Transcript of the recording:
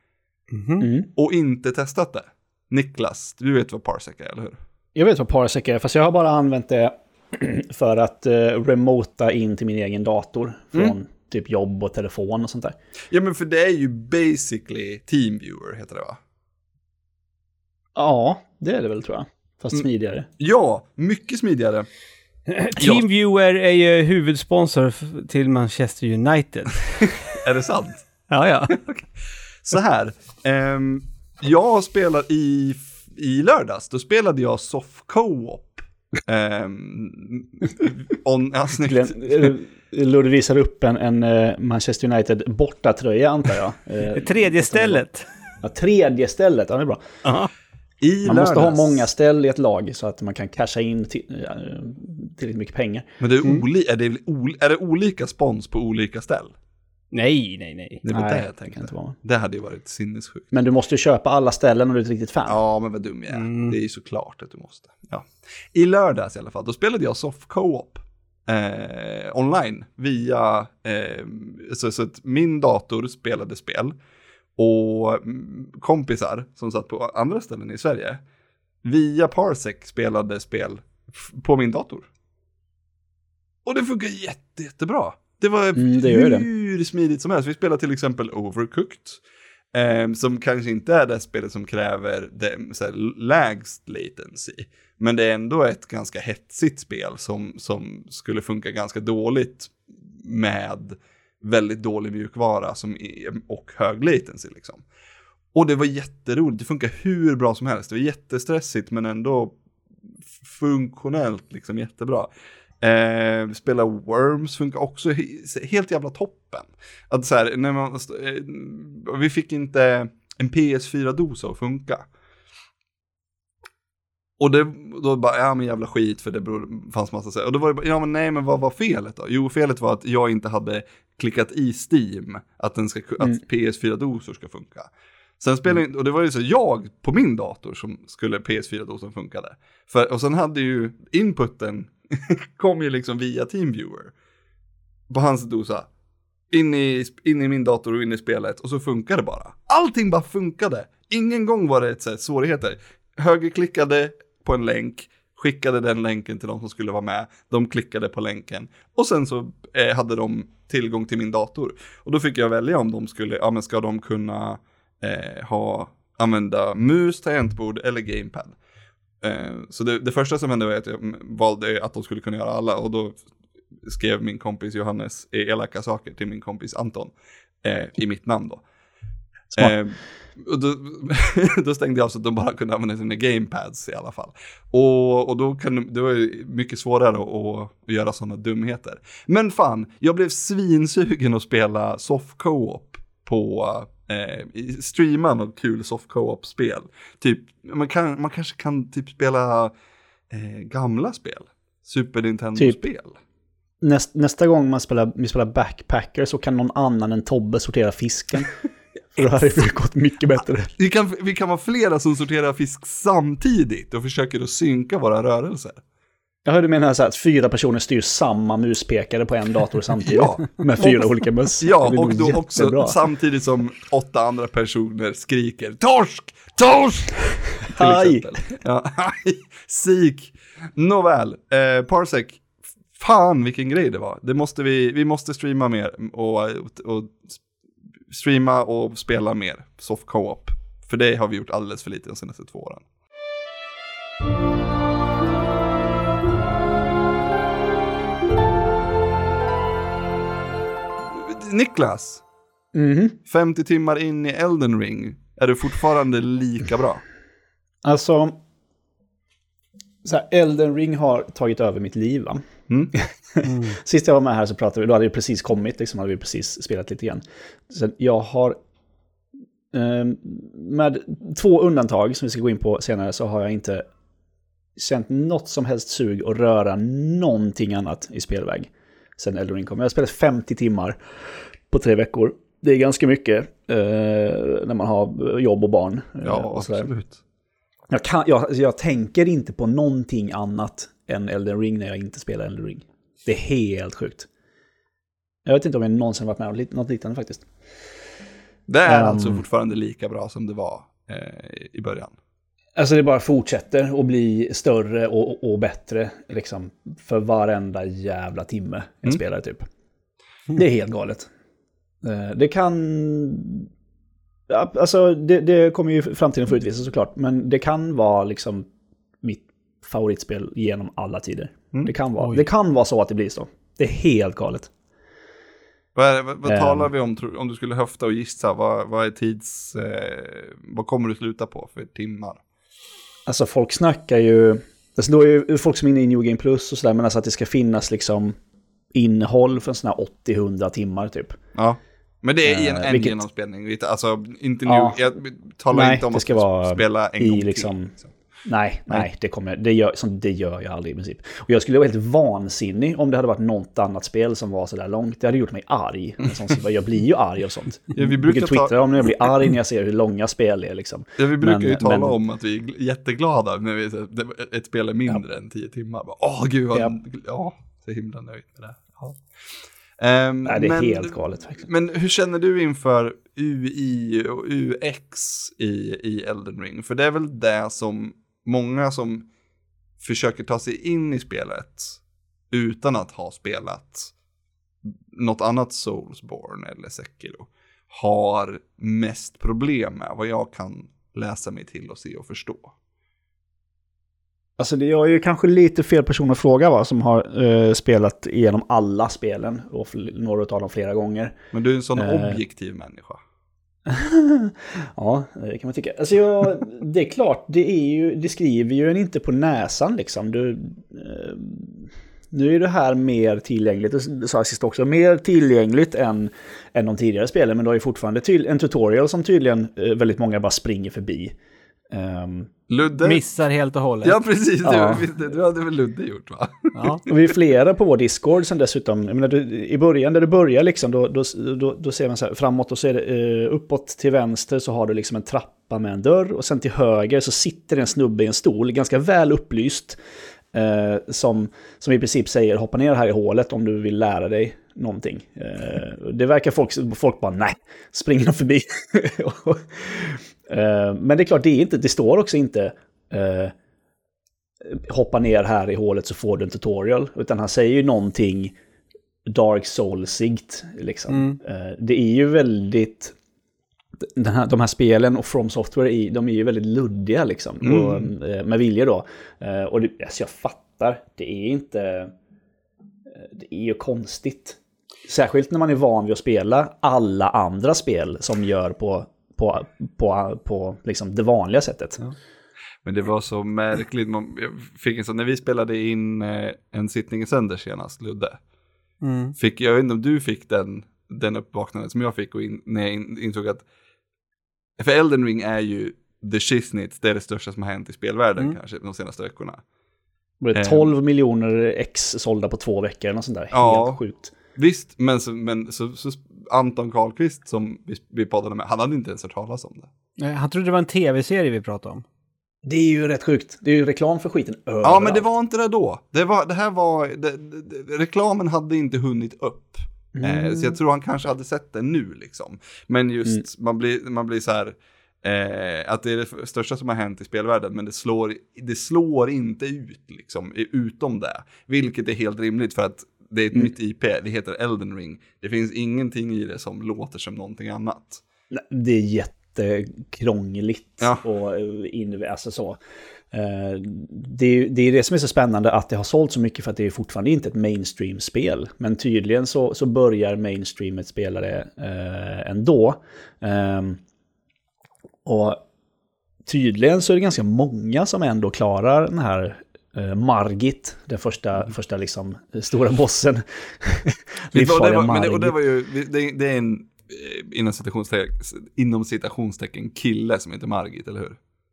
Mhm. Mm. och inte testat det. Niklas, du vet vad Parsec är, eller hur? Jag vet vad Parsec är, fast jag har bara använt det för att uh, remota in till min egen dator. Från Mm. Typ jobb och telefon och sånt där. Ja men för det är ju basically Teamviewer heter det va? Ja, det är det väl tror jag. Fast Mm. smidigare. Ja, mycket smidigare. Teamviewer är ju huvudsponsor till Manchester United. Är det sant? ja, ja. Så här, ehm, jag spelar i, i lördags, då spelade jag soft co-op Um, on, ja, snyggt. Glenn, Ludde visar upp en, en eh, Manchester United bortatröja antar jag. Eh, Det tredje stället. Ja, tredje stället, ja det är bra. Aha. I Man måste ha lördags- många ställ i ett lag så att man kan casha in till, ja, tillräckligt mycket pengar. Men det är, Mm. oli, är, det, är det olika spons på olika ställ? Nej, nej, nej. Det var Nej, det det jag tänkte. inte vara. Det hade ju varit sinnessjukt. Men du måste ju köpa alla ställen om du är ett riktigt fan. Ja, men vad dum jag är. Mm. Det är ju såklart att du måste. Ja. I lördags i alla fall, då spelade jag soft co-op. Eh, online via, eh, så, så att min dator spelade spel och mm, kompisar som satt på andra ställen i Sverige via Parsec spelade spel på min dator. Och det funkar jätte, jättebra. Det var Mm, det gör det. hur smidigt som helst. Vi spelade till exempel Overcooked. Um, som kanske inte är det spelet som kräver det, så här, lägst latency. Men det är ändå ett ganska hetsigt spel som, som skulle funka ganska dåligt med väldigt dålig mjukvara som är, och hög latency liksom. Och det var jätteroligt, det funkar hur bra som helst. Det var jättestressigt men ändå funktionellt liksom jättebra. Eh, spela Worms funkar också he- helt jävla toppen. Att så här, när man, eh, vi fick inte en PS4-dosa att funka. Och det, då bara, ja men jävla skit för det beror, fanns massa så här. Och då var det bara, ja men nej men vad var felet då? Jo felet var att jag inte hade klickat i Steam att, den ska, Mm. att PS4-dosor ska funka. Sen spelade inte, och det var ju så jag på min dator som skulle PS4-dosen funkade. För, och sen hade ju inputen kom ju liksom via TeamViewer. På hans dosa. In i, in i min dator och in i spelet och så funkade det bara. Allting bara funkade. Ingen gång var det ett sätt svårigheter. Högerklickade på en länk, skickade den länken till de som skulle vara med. De klickade på länken och sen så eh, hade de tillgång till min dator. Och då fick jag välja om de skulle, ja men ska de kunna eh, ha, använda mus, tangentbord eller gamepad. Eh, så det, det första som hände var att jag valde att de skulle kunna göra alla och då skrev min kompis Johannes elaka saker till min kompis Anton eh, i mitt namn då. Eh, och då, då stängde jag så att de bara kunde använda sina gamepads i alla fall. Och, och då kan det var mycket svårare att, att göra sådana dumheter. Men fan, jag blev svinsugen att spela soft co-op på eh, streama något kul soft co-op-spel. Typ, man, kan, man kanske kan typ spela eh, gamla spel. Super Nintendo-spel. Näst, nästa gång man spelar, vi spelar backpacker så kan någon annan än Tobbe sortera fisken. För det hade gått mycket bättre. Vi kan, vi kan vara flera som sorterar fisk samtidigt och försöker att synka våra rörelser. Jag hörde mena så här att fyra personer styr samma muspekare på en dator samtidigt. Ja. Med fyra olika möss. Ja, och då också jättebra. samtidigt som åtta andra personer skriker torsk, torsk! Till Haj! exempel. Ja, haj, sik. Nåväl, eh, Parsec, fan vilken grej det var. Det måste vi, vi måste streama mer och, och, och streama och spela mer soft co-op. För det har vi gjort alldeles för lite de senaste två åren. Niklas, Mhm. 50 timmar in i Elden Ring, är du fortfarande lika bra? Alltså, så här, Elden Ring har tagit över mitt liv va? Mm. Sist jag var med här så pratade vi, då hade det precis kommit, liksom hade vi precis spelat lite grann. Så jag har, eh, med två undantag som vi ska gå in på senare, så har jag inte känt något som helst sug att röra någonting annat i spelväg sen Elden Ring kom. Jag har spelat 50 timmar på tre veckor. Det är ganska mycket eh, när man har jobb och barn. eh, Ja, och absolut. Jag, kan, jag, alltså jag tänker inte på någonting annat än Elden Ring när jag inte spelar Elden Ring. Det är helt sjukt. Jag vet inte om jag någonsin varit med om något liknande faktiskt. Det är Ehm. alltså fortfarande lika bra som det var eh, i början. Alltså det bara fortsätter att bli större och, och, och bättre liksom, för varenda jävla timme jag Mm. spelar typ. Det är helt galet. Eh, Det kan... Alltså det, det kommer ju framtiden få utvisa såklart, men det kan vara liksom mitt favoritspel genom alla tider. Mm. Det, kan vara, Oj. det kan vara så att det blir så. Det är helt galet. Vad, är, vad, vad Ehm. talar vi om, om du skulle höfta och gissa, vad, vad är tids, eh, vad kommer du sluta på för timmar? Alltså folk snackar ju Alltså då är ju folk som är inne i New Game Plus och sådär, men alltså att det ska finnas liksom innehåll för en sån här 80-100 timmar typ. Ja. Men det är i en, Eh, en vilket- genomspelning. Alltså, inte nu. Ja. Jag talar Nej, inte om att vara spela en i gång till. liksom- liksom. Nej, nej, Nej. det, kommer, det, gör, det gör jag aldrig i princip. Och jag skulle vara helt vansinnig om det hade varit något annat spel som var sådär långt. Det hade gjort mig arg. Jag blir ju arg av sånt. Ja, vi brukar twittra ta- om när jag blir arg när jag ser hur långa spel är liksom. Ja, vi brukar Men- ju tala men- om att vi är gl- jätteglada när vi, ett spel är mindre än 10 timmar. Åh, gud vad, Ja. ja. så himla nöjd med det. Ja. Ehm, Nej, det är men, helt galet verkligen. Men hur känner du inför UI och UX i, i Elden Ring? För det är väl det som många som försöker ta sig in i spelet utan att ha spelat något annat Soulsborne eller Sekiro har mest problem med vad jag kan läsa mig till och se och förstå. Alltså det är ju kanske lite fel person att fråga va, som har eh, spelat igenom alla spelen och några av dem flera gånger. Men du är en sån Eh. objektiv människa. ja, det kan man tycka. Alltså jag, det är klart, det, är ju, det skriver ju en inte på näsan liksom. Du, eh, nu är det här mer tillgängligt, det sa jag sist också, mer tillgängligt än, än de tidigare spelen. Men du har ju fortfarande en tutorial som tydligen eh, väldigt många bara springer förbi. Ehm, Ludde? Missar helt och hållet. Ja, precis. Ja. Du, du hade väl Ludde gjort va? Ja. Och vi är flera på vår Discord sen dessutom. Jag menar, du, I början där du börjar liksom, då, då, då, då ser man så här, framåt och så är det eh, uppåt till vänster så har du liksom en trappa med en dörr och sen till höger så sitter en snubbe i en stol, ganska väl upplyst, eh, som, som i princip säger hoppa ner här i hålet om du vill lära dig någonting. Eh, det verkar folk, folk bara nej, springer de förbi. eh, men det är klart, det, är inte, det står också inte eh, hoppa ner här i hålet så får du en tutorial. Utan han säger ju någonting Dark Soulsigt. Liksom. Mm. Eh, Det är ju väldigt... Här, de här spelen och From Software, de är ju väldigt luddiga liksom. Mm. Och, eh, med vilja då. Eh, Och det, alltså jag fattar, det är inte... Det är ju konstigt. Särskilt när man är van vid att spela alla andra spel som gör på, på, på, på liksom det vanliga sättet. Men det var så märkligt. Man, jag fick en sån, när vi spelade in eh, en sittning i sänder senast, Ludde. Mm. Fick, jag vet inte om du fick den, den uppvaknandet som jag fick och in, när jag in, insåg att för Elden Ring är ju the shiznit, det är det största som har hänt i spelvärlden Mm. kanske de senaste veckorna. Var det Eh. 12 miljoner ex sålda på två veckor eller något sånt där. Ja. Helt sjukt. Visst, men, så, men så, så Anton Karlqvist som vi, vi poddade med, han hade inte ens hört talas om det. Eh, Han trodde det var en tv-serie vi pratade om. Det är ju rätt sjukt. Det är ju reklam för skiten överallt. Ja, men det var inte det då. Det, var, det här var, det, det, reklamen hade inte hunnit upp. Eh, så jag tror han kanske hade sett det nu liksom. Men just, man, blir, man blir så här, eh, att det är det största som har hänt i spelvärlden, men det slår, det slår inte ut liksom, utom det. Vilket är helt rimligt för att det är ett nytt IP, det heter Elden Ring. Det finns ingenting i det som låter som någonting annat. Det är jättekrångligt. Ja. Och eh, in, alltså så. Eh, Det är, det är det som är så spännande att det har sålt så mycket för att det är fortfarande inte ett mainstream-spel. Men tydligen så, så börjar mainstreamet spela det eh, ändå. Ehm, och tydligen så är det ganska många som ändå klarar den här eh, Margit, den första, första liksom, stora bossen. Livsfarliga var, men det, och det Margit. var ju, det, det är en eh, inom citationstecken, inom citationstecken kille som heter Margit, eller hur?